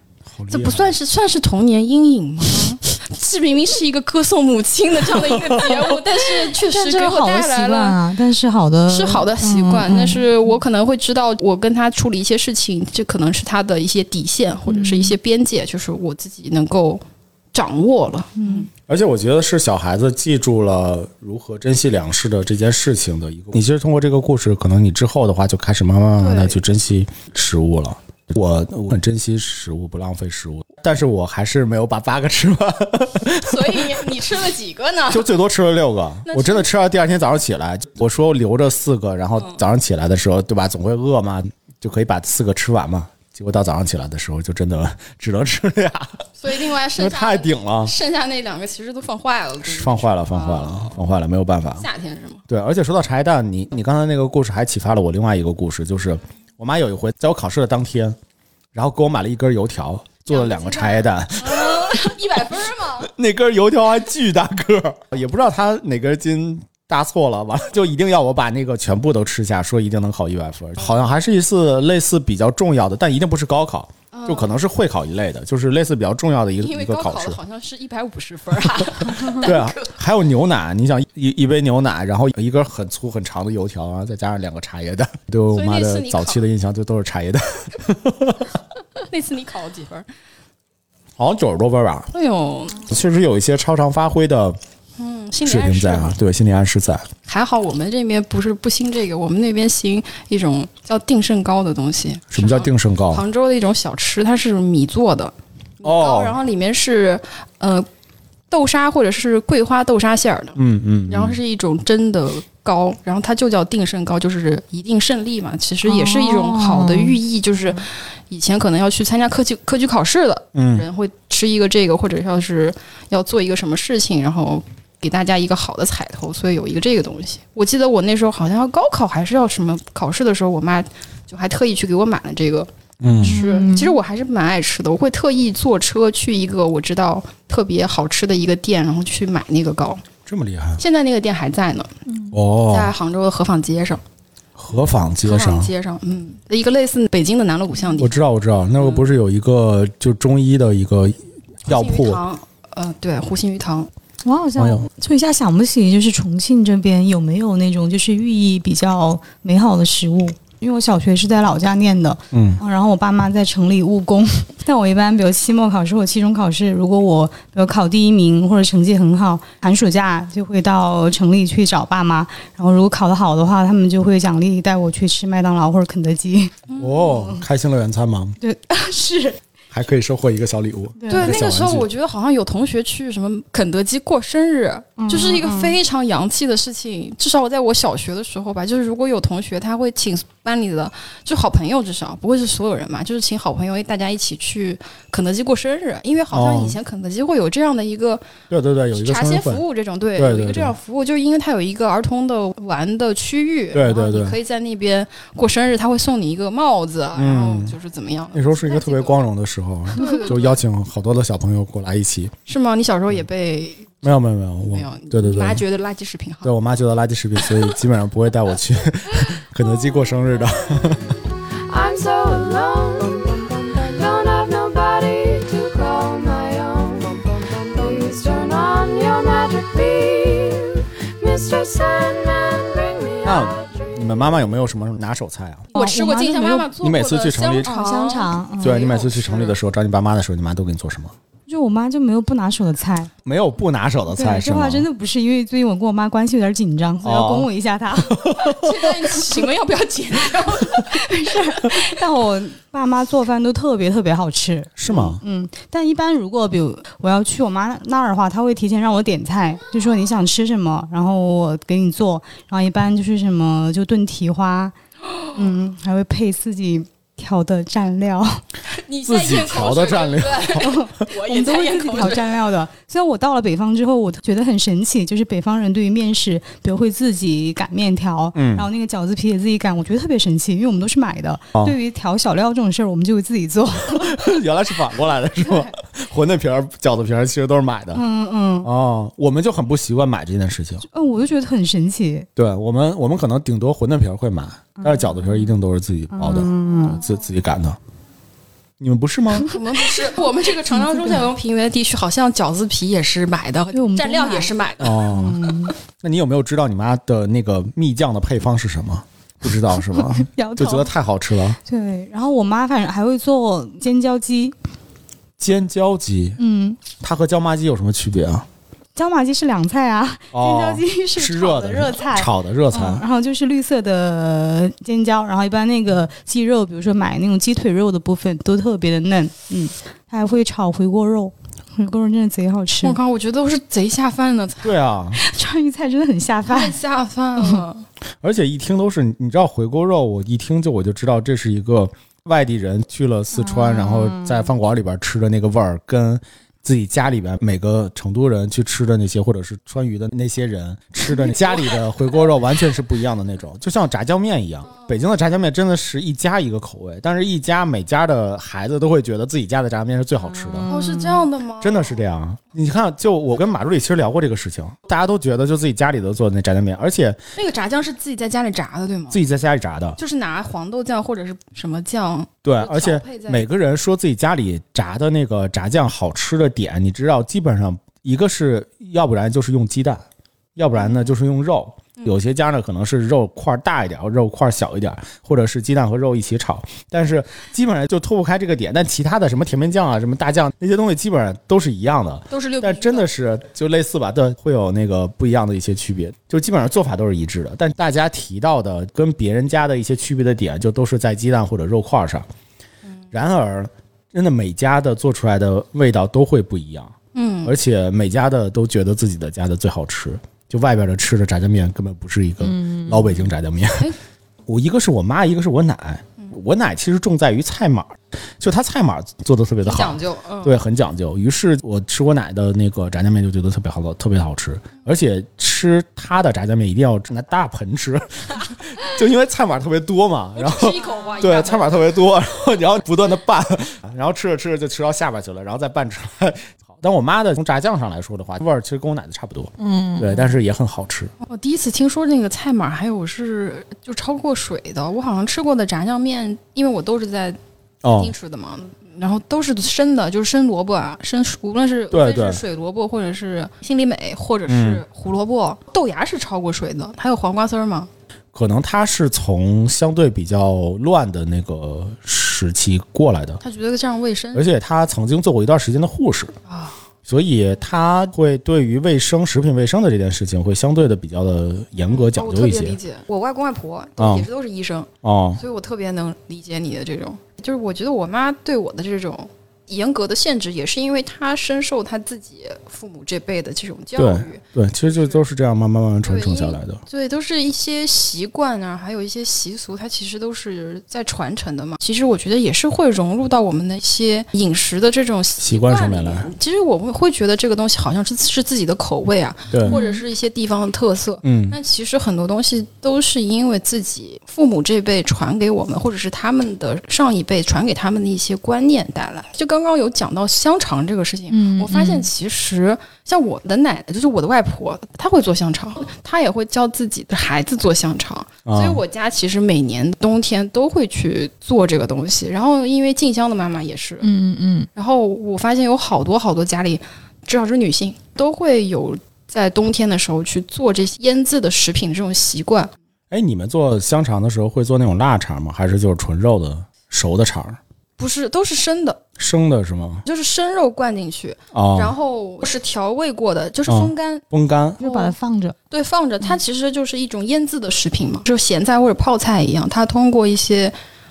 好厉害这不算是算是童年阴 影吗？这明明是一个歌颂母亲的这样的一个节 目，但是确但实这给是我好的带习来惯了。啊，但是好的是好的习惯，嗯嗯但是我可能会知道，我跟他处理一些事情，这可能是他的一些底线或者是一些边界，就是我自己能够掌握了。而且我觉得是小孩子记住了如何珍惜粮食的这件事情的一个。你其实通过这个故事，可能你之后的话就开始慢慢慢慢的对去珍惜食物了。我我很珍惜食物，不浪费食物，但是我还是没有把八个吃完， 所以你吃了几个呢？ 就最多吃了六个。我真的吃到第二天早上起来，我说我留着四个，然后早上起来的时候，对吧？总会饿嘛，就可以把四个吃完嘛。结果到早上起来的时候，就真的 只能吃俩，所以另外因为剩下太顶了，剩下那两个其实都放坏了，就是放坏了，放坏了，放坏了，没有办法。夏天是 吗？对，而且说到茶叶蛋，你你刚才那个故事还启发了我另外一个故事，就是我妈有一回在我考试的当天，然后给我买了一根油条，做了两个茶叶蛋，哦一百分吗？那根油条还巨大个儿，也不知道她哪根筋搭错了，完了就一定要我把那个全部都吃下，说一定能考一百分，好像还是一次类似比较重要的，但一定不是高考，就可能是会考一类的，就是类似比较重要的一个嗯因为一个高考考试的。好像是一百五十分啊， 对啊，还有牛奶，你想一一一杯牛奶，然后一根很粗很长的油条，然后再加上两个茶叶蛋， 对我所以妈那次的你早烤期的印象就都是茶叶蛋， 那次你考了几分？好像九十多分吧，哎呦，确实有一些超常发挥的嗯，心理水暗平示在嘛啊，对，心理暗示在。还好我们这边不是不兴这个，我们那边兴一种叫定胜糕的东西。什么叫定胜高？杭州的一种小吃，它是米做的糕，哦然哦，后里面是呃豆沙或者是桂花豆沙馅儿的，嗯嗯，然后是一种蒸的糕，然后它就叫定胜糕，就是一定胜利嘛。其实也是一种好的寓意，哦就是以前可能要去参加科举科举考试的嗯，人会吃一个这个，或者要是要做一个什么事情，然后。给大家一个好的彩头，所以有一个这个东西。我记得我那时候好像要高考还是要什么考试的时候，我妈就还特意去给我买了这个嗯吃。嗯其实我还是蛮爱吃的，我会特意坐车去一个我知道特别好吃的一个店，然后去买那个糕。这么厉害现在那个店还在呢，在哦，杭州的河坊街上。河坊街河坊上。街上，嗯，一个类似北京的南锣鼓巷我店，知道，我知道，那个不是有一个就中医的一个药胡心鱼铺，堂。呃，对，湖心鱼堂，我好哎像呦就一下想不起，就是重庆这边有没有那种就是寓意比较美好的食物？因为我小学是在老家念的，嗯，然后我爸妈在城里务工， 但我一般比如期末考试或期中考试，如果我比如考第一名或者成绩很好，寒暑假就会到城里去找爸妈，然后如果考得好的话，他们就会奖励带我去吃麦当劳或者肯德基。 哦，开心乐园餐吗？是，还可以收获一个小礼物，对，那个时小候玩具我觉得好像有同学去什么肯德基过生日，嗯就是一嗯个非常洋气的事情。至少我在我小学的时候吧，就是如果有同学他会请班里的就好朋友，至少不会是所有人嘛，就是请好朋友大家一起去肯德基过生日，因为好像哦以前肯德基会有这样的一个对对对，有一个茶生日歇会，服务这种，对，对有对一对个这样服务，就是因为它有一个儿童的玩的区域，对然后对对你可以在那边过生日，他会送你一个帽子，然后嗯就是怎么样的那时候是一个特别光荣的时候， 就邀请好多的小朋友过来一起。是吗？你小时候也被没有没有没有，我没有？对对你妈对，觉得垃圾食品好对。我妈觉得垃圾食品，所以基本上不会带我去肯德基过生日的。 I'm so alone. Don't have nobody to call my own. Please turn on your magic beam, Mr. Sandman. Bring me 那 out. 你们妈妈有没有什么拿手菜啊？我吃过哦我妈静就香没有妈妈做你每过次的去城里炒香肠，嗯、对你每次去城里 的时候找你爸妈的时候，你妈都给你做什么？就我妈就没有不拿手的菜。没有不拿手的菜对，是这吗话？真的不是因为最近我跟我妈关系有点紧张，所以要哦拱我一下她。现在请问要不要 剪？但我爸妈做饭都特别特别好吃，是吗？嗯，但一般如果比如我要去我妈那儿的话，她会提前让我点菜，就说你想吃什么，然后我给你做，然后一般就是什么就炖蹄花，嗯，还会配自己调的蘸料，你自己调的战略， 对 我我也们都在会咽自己口调水。蘸料的。虽然我到了北方之后，我觉得很神奇，就是北方人对于面食，比如会自己擀面条，嗯然后那个饺子皮也自己擀，我觉得特别神奇，因为我们都是买的。哦对于调小料这种事儿，我们就会自己做。原来是反过来的是吧？ 馄饨皮儿、饺子皮儿其实都是买的。嗯嗯，哦，我们就很不习惯买这件事情。嗯，我就觉得很神奇。对我们，我们可能顶多馄饨皮儿会买，嗯但是饺子皮儿一定都是自己包的，对自自己擀的。你们不是 吗？我们不是，我们这个长江中下游平原地区，好像饺子皮也是买的，对我们都蘸料买也是买的。哦，嗯 那你有没有知道你妈的那个蜜酱的配方是什么？不知道是吗？摇就觉得头。太好吃 了，对，然后我妈反正还会做尖椒鸡，尖椒鸡，嗯，它和椒麻鸡有什么区别啊？椒麻鸡是凉菜啊，哦尖椒鸡吃炒的的是热吧菜。炒的热菜。嗯，然后就是绿色的尖椒，然后一般那个鸡肉，比如说买那种鸡腿肉的部分都特别的嫩，嗯，它还会炒回锅肉，回锅肉真的贼好吃我，靠，我觉得都是贼下 饭的，对啊，川渝菜真的很下太饭，下饭了。而且一听都是，你知道回锅肉，我一听就我就知道这是一个外地人去了四川，然后在饭馆里边吃的那个味儿，跟自己家里边每个成都人去吃的那些，或者是川渝的那些人吃的家里的回锅肉，完全是不一样的那种，就像炸酱面一样。北京的炸酱面真的是一家一个口味，但是一家每家的孩子都会觉得自己家的炸酱面是最好吃的。 嗯哦，是这样的吗？真的是这样，你看，就我跟马助理其实聊过这个事情，大家都觉得就自己家里头做的那炸酱面，而且那个炸酱是自己在家里炸的，对吗？自己在家里炸的，就是拿黄豆酱或者是什么酱，对，就而且调配在每个人说自己家里炸的那个炸酱好吃的点，你知道，基本上一个是要不然就是用鸡蛋，要不然嗯呢就是用肉。有些家呢可能是肉块大一点，肉块小一点，或者是鸡蛋和肉一起炒，但是基本上就脱不开这个点。但其他的什么甜面酱啊、什么大酱那些东西，基本上都是一样的。都是六。但真的，是就类似吧，但会有那个不一样的一些区别，就基本上做法都是一致的，但大家提到的跟别人家的一些区别的点，就都是在鸡蛋或者肉块上。嗯然而，真的每家的做出来的味道都会不一样，嗯，而且每家的都觉得自己的家的最好吃，就外边的吃的炸酱面根本不是一个老北京炸酱面。嗯哎嗯我一个是我妈，一个是我奶，我奶其实重在于菜码，就她菜码做的特别的挺好讲，究，嗯，对，很讲究。于是我吃我奶的那个炸酱面就觉得特别好了，特别好吃，而且吃她的炸酱面一定要拿大盆吃， 就因为菜码特别多嘛。然后 吃一口吧。一对大菜口码特别多，然后你要不断的拌，然后吃着吃着就吃到下边去了，然后再拌出来。 好但我妈的从炸酱上来说的话，味儿其实跟我奶的差不多，嗯，对，但是也很好吃。我哦第一次听说那个菜码还有是就超过水的，我好像吃过的炸酱面，因为我都是在哦厅，吃的嘛，然后都是生的，就是生萝卜啊，生无论是对无对嗯论是水萝卜，或者是心里美，或者是胡萝卜，豆芽是超过水的，还有黄瓜丝儿吗？可能她是从相对比较乱的那个时期过来的，他觉得这样卫生而且她曾经做过一段时间的护士，嗯啊，所以他会对于卫生、食品卫生的这件事情会相对的比较的严格讲哦我究特一别理些解。我外公外婆啊也是都是医生，哦。所以我特别能理解你的这种，就是我觉得我妈对我的这种严格的限制，也是因为她深受她自己父母这辈的这种教对育。对，其实就都是这样慢慢慢慢传承下来的。对，都是一些习惯啊，还有一些习俗，它其实都是在传承的嘛。其实我觉得也是会融入到我们的一些饮食的这种习习惯上里面来面其实我们会觉得这个东西好像是是自己的口味啊，对，或者是一些地方的特色。嗯，但其实很多东西都是因为自己父母这辈传给我们，或者是他们的上一辈传给他们的一些观念带来。就刚刚有讲到香肠这个事情，嗯我发现其实像我的奶奶，就是我的外婆，她会做香肠，她也会教自己的孩子做香肠。啊嗯所以我家其实每年冬天都会去做这个东西。然后因为静香的妈妈也是，嗯嗯，然后我发现有好多好多家里，至少是女性都会有在冬天的时候去做这些腌制的食品这种习惯。哎，你们做香肠的时候会做那种腊肠吗？还是就是纯肉的熟的肠儿？不是，都是生的，生的是吗？就是生肉灌进去，然哦，后是调味过的，就是风干，风干就把它放着，对，放着它其实就是一种腌制的食品嘛，就是咸菜或者泡菜一样，它通过一些